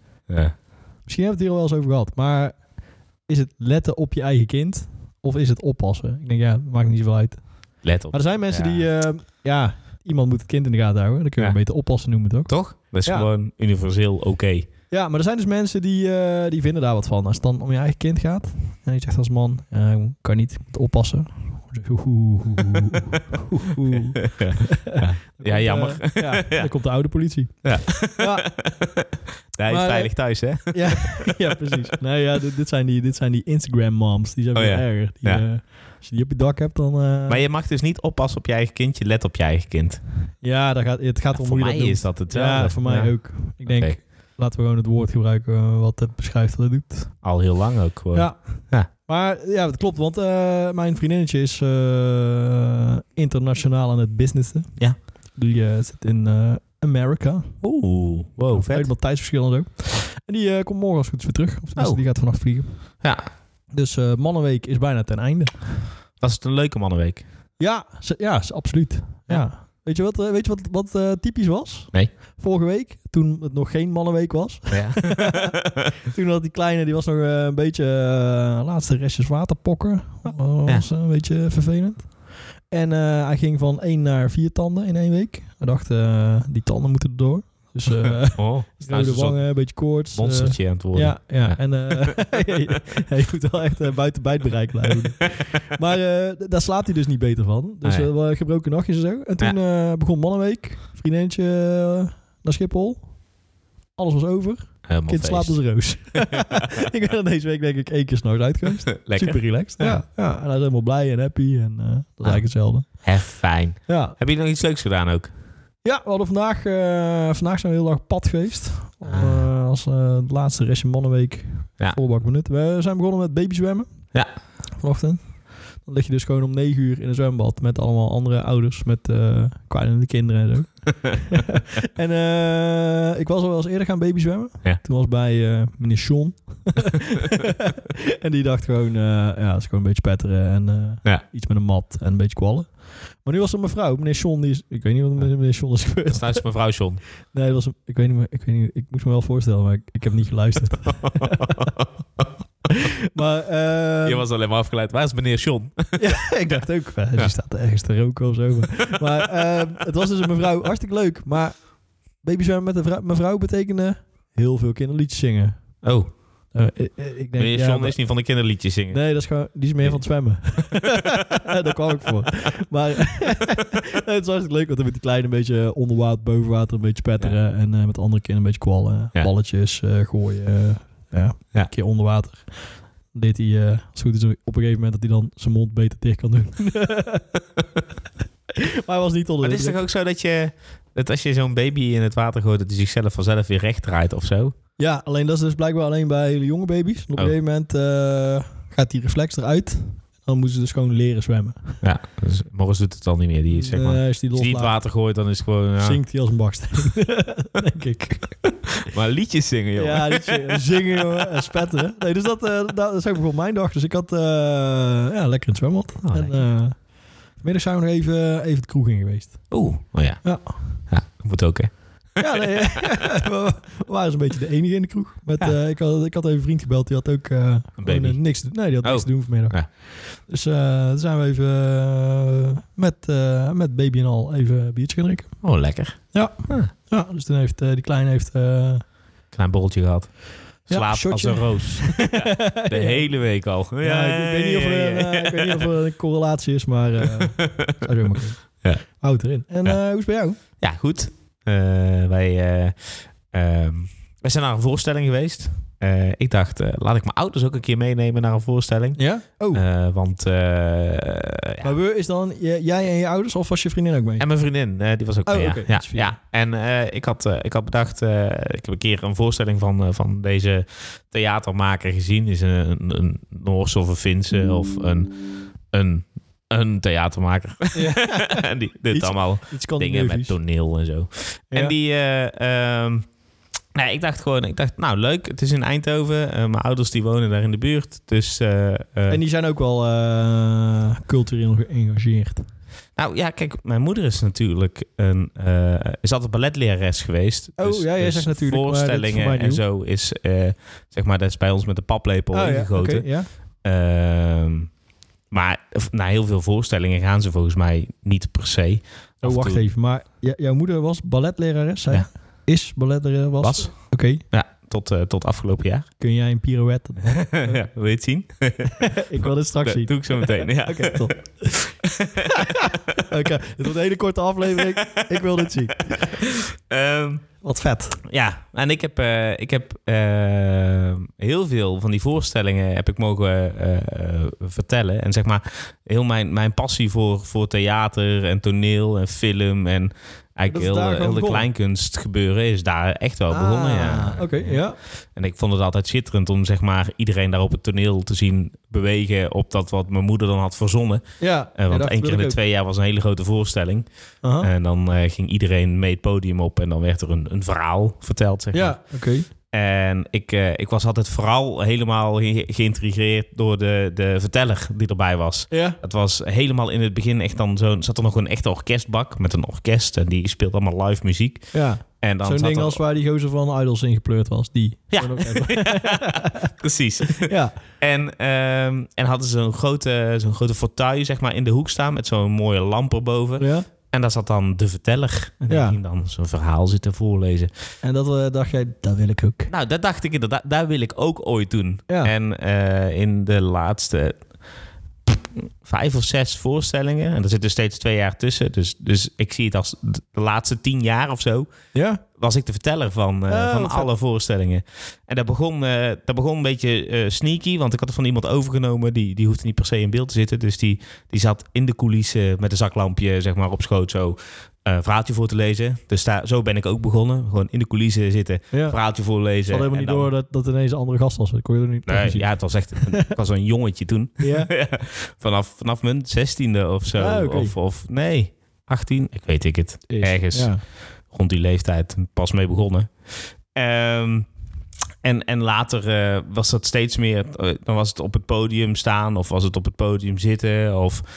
Misschien hebben we het hier al wel eens over gehad, maar... Is het letten op je eigen kind? Of is het oppassen? Ik denk, ja, maakt niet zoveel uit. Let op. Maar er zijn mensen Ja. die... eh, ja, iemand moet het kind in de gaten houden. Dan kun je Ja. hem beter oppassen noemen, toch? Toch? Dat is Ja. gewoon universeel oké. Ja, maar er zijn dus mensen die, eh, die vinden daar wat van. Als het dan om je eigen kind gaat. En je zegt als man, eh, kan niet, moet oppassen. Oeh, oeh, oeh, oeh, oeh. Dan Ja, komt, jammer. eh, ja, dan komt de oude politie. Ja. ja, Hij is Maar, eh, veilig thuis, hè? ja, ja, precies. Nee, ja, dit, dit zijn die, dit zijn die Instagram moms. Die zijn Oh, veel ja. erger. Die, Ja. eh, als je die op je dak hebt, dan... eh, Maar je mag dus niet oppassen op je eigen kind. Je let op je eigen kind. ja, daar gaat, het gaat om voor hoe je mij dat doet. is dat hetzelfde. ja, voor mij Ja. ook. Ik denk, Oké. laten we gewoon het woord gebruiken eh, wat het beschrijft wat het doet. Al heel lang ook gewoon. Ja. Ja. Maar ja, dat klopt, want eh, mijn vriendinnetje is eh, internationaal aan het businessen. Ja. Die eh, zit in eh Amerika. Oeh, wow, Oh, vet. Helemaal tijdsverschil en zo. En die eh, komt morgen als het goed is weer terug. Of tenminste, Oh. die gaat vannacht vliegen. Ja. Dus eh, Mannenweek is bijna ten einde. Was het een leuke mannenweek? Ja, ze- ja ze- absoluut. Ja. Weet je wat, eh, weet je wat, wat eh, typisch was? Nee. Vorige week, toen het nog geen Mannenweek was. Ja. Toen had die kleine, die was nog eh, een beetje eh, laatste restjes waterpokken. Dat Oh. was eh, een beetje vervelend. En eh, hij ging van één naar vier tanden in één week. Hij dacht, eh, die tanden moeten erdoor. Dus eh oh, is nou rode zo'n wangen, een beetje koorts. eh, monstertje aan het worden. ja, ja, Ja. en eh, je moet wel echt eh, buiten bijtbereik blijven. maar eh, d- daar slaapt hij dus niet beter van. Dus Ah, ja. eh, wel gebroken nachtjes en zo. En toen eh, begon Mannenweek, vriendinnetje eh, naar Schiphol. Alles was over. Helemaal Kind slaapt als feest. een roos. ik ben er deze week denk ik één keer s'nachts uit geweest. Lekker. Super relaxed. Ja. Ja. Ja. en hij is helemaal blij en happy. En eh, dat is Ah. eigenlijk hetzelfde. Hè, fijn. Ja, Heb je nog iets leuks gedaan ook? ja we hadden vandaag, eh, vandaag zijn we heel dag pad geweest. Ah. Eh, als eh, het laatste restje mannenweek. Ja. Volbak benut. We zijn begonnen met babyzwemmen. Ja. Vanochtend. Dan lig je dus gewoon om negen uur in een zwembad met allemaal andere ouders met eh kwijlende kinderen en zo. en eh, ik was al wel eens eerder gaan babyzwemmen. Ja. Toen was bij eh, meneer Sean. en die dacht gewoon, eh, ja, het is gewoon een beetje petteren en eh, Ja. iets met een mat en een beetje kwallen. Maar nu was er een mevrouw, meneer Sean, die is, ik weet niet wat met meneer Sean is Dat gebeurd. is nou eens mevrouw John. Nee, dat was een- ik weet niet meer. Ik, weet niet, ik moest me wel voorstellen, maar ik, ik heb niet geluisterd. maar eh, Je was alleen maar afgeleid. Waar is meneer John? ja, ik dacht ook, eh, die staat ergens te roken of zo. Maar, maar, eh, het was dus een mevrouw, hartstikke leuk. Maar babyzwemmen met een vrou- mevrouw betekende heel veel kinderliedjes zingen. Oh, Eh, eh, eh, ik denk, meneer ja, John maar- is niet van de kinderliedjes zingen. Nee, dat is gewoon, die is meer van het zwemmen. Daar kwam ik voor. Maar nee, het is hartstikke leuk, want dan met die kleine een beetje onder water, boven water een beetje spetteren. En eh, met de andere kinderen een beetje kwallen. Ja. Balletjes eh, gooien. eh, ja, Ja. een keer onder water. Deed hij, eh, als het goed is, op een gegeven moment dat hij dan zijn mond beter dicht kan doen. maar hij was niet onder Maar de het is toch indruk. ook zo dat je... Dat als je zo'n baby in het water gooit, dat hij zichzelf vanzelf weer recht draait of zo? Ja, alleen dat is dus blijkbaar alleen bij hele jonge baby's. En op een Oh. gegeven moment eh, gaat die reflex eruit. Dan moeten ze dus gewoon leren zwemmen. Ja, dus Morris doet het al niet meer. Die, zeg maar, Nee, als die als je niet het loslaat, water gooit, dan is het gewoon... ja. zingt hij als een baksteen. Denk ik. Maar liedjes zingen, joh. Ja, niet zingen, zingen jongen, en spetteren. Nee, dus dat, eh dat is ook gewoon mijn dag. Dus ik had eh, ja, lekker in het zwembad. Oh, en, eh, vanmiddag zijn we nog even, even de kroeg in geweest. Oeh, oh ja. Ja. Ja, dat moet ook, hè. Ja, nee, we we waren een beetje de enige in de kroeg. Met, Ja. eh, ik, had, ik had even een vriend gebeld, die had ook eh, gewoon, baby. eh, niks te doen. Nee, die had niks Oh. te doen vanmiddag. Ja. Dus eh, toen zijn we even eh, met, eh, met baby en al even een biertje gaan drinken. Oh, lekker. Ja, dus toen heeft eh, die kleine heeft... eh, Klein borreltje gehad. Ja, Slaap als shotje. een roos. De hele week al. Ja, Ja, ik, ik weet niet of er een, eh, ik weet niet of er een correlatie is, maar eh zou je ook maar kunnen. Ja. Houd erin. En Ja. eh, hoe is het bij jou? Ja, goed. Eh, wij, eh, ehm, wij zijn naar een voorstelling geweest. eh, ik dacht, eh, laat ik mijn ouders ook een keer meenemen naar een voorstelling. Ja? Oh. Eh, want eh, ja. Maar we is dan je- jij en je ouders of was je vriendin ook mee? En mijn vriendin, eh, die was ook Oh, mee, ja. oké, dat ja, is vier. ja. En eh, ik, had, eh, ik had bedacht, eh, ik heb een keer een voorstelling van, eh, van deze theatermaker gezien. Is een, een, een Noorse of een Finse of een, een, een theatermaker. Ja. en die doet Iets- allemaal Iets kan dingen met toneel en zo. En die... eh, ehm, Nee, ik dacht gewoon, ik dacht, nou leuk, het is in Eindhoven. Eh, mijn ouders die wonen daar in de buurt. Dus eh, eh, En die zijn ook wel eh, cultureel geëngageerd. Nou ja, kijk, mijn moeder is natuurlijk een, eh, is altijd balletlerares geweest. Dus Oh, ja, jij zegt natuurlijk, maar dat is voor Voorstellingen mij en nieuw. zo is, eh, zeg maar, dat is bij ons met de paplepel Oh, ja. ingegoten. oké, ja. Ehm, maar v- na heel veel voorstellingen gaan ze volgens mij niet per se. Af Oh, en wacht toe- even. Maar j- jouw moeder was balletlerares, zei je? Ja. Is balletlerares. Was. Was. Oké, Ja, tot, eh, tot afgelopen jaar. kun jij een pirouette? ja, wil je het zien? ik wil dit straks Dat zien. doe ik zo meteen. Ja. Oké, top. Oké, dit wordt een hele korte aflevering. Ik wil dit zien. Ehm, Wat vet. Ja, en ik heb, eh, ik heb eh, heel veel van die voorstellingen heb ik mogen eh, eh, vertellen. En zeg maar, heel mijn, mijn passie voor, voor theater en toneel en film en Dat is eigenlijk heel, daar de- gewoon heel de begonnen? kleinkunst gebeuren is daar echt wel begonnen. Ja. Ah, Oké, ja. En ik vond het altijd schitterend om zeg maar iedereen daar op het toneel te zien bewegen op dat wat mijn moeder dan had verzonnen. ja. Eh, Ja, want dat één keer in wil de ik twee jaar was een hele grote voorstelling. ook. Aha. En dan eh, ging iedereen mee het podium op en dan werd er een, een verhaal verteld. Zeg maar. Ja, oké. En ik, eh, ik was altijd vooral helemaal ge- geïntrigeerd door de, de verteller die erbij was. Ja. Het was helemaal in het begin echt dan zo'n... Zat er nog een echte orkestbak met een orkest en die speelt allemaal live muziek. ja. En dan Zo'n zat ding er- als waar die gozer van Idols in gepleurd was. Die. Ja. Zo'n ook even. Precies. ja. En, ehm, en hadden ze zo'n grote, zo'n grote fauteuil zeg maar in de hoek staan met zo'n mooie lamp erboven. ja. En daar zat dan de verteller. En die Ja. ging dan zo'n verhaal zitten voorlezen. En dat eh, dacht jij, dat wil ik ook. Nou, dat dacht ik inderdaad. Daar wil ik ook ooit doen. Ja. En eh, in de laatste vijf of zes voorstellingen... en er zitten steeds twee jaar tussen... dus, dus ik zie het als de laatste tien jaar of zo... Ja. was ik de verteller van, eh, Oh, van vet. alle voorstellingen. En dat begon, eh, dat begon een beetje eh, sneaky... want ik had het van iemand overgenomen... die, die hoefde niet per se in beeld te zitten... dus die, die zat in de coulissen met een zaklampje zeg maar, op schoot... zo eh, een verhaaltje voor te lezen. Dus daar, zo ben ik ook begonnen. Gewoon in de coulissen zitten ja. Ik verhaaltje voorlezen. had helemaal en niet dan- door dat, dat ineens een andere gast was. Dat kon je er niet Nee, niet zien. ja, het was echt. Ik was een jongetje toen. Ja. vanaf, vanaf mijn zestiende of zo. Ah, oké. of, of nee, 18. Ik weet ik het. Is. Ergens Ja. Oh, rond die leeftijd pas mee begonnen. Ehm, en, en later eh, was dat steeds meer. eh, dan was het op het podium staan of was het op het podium zitten. Of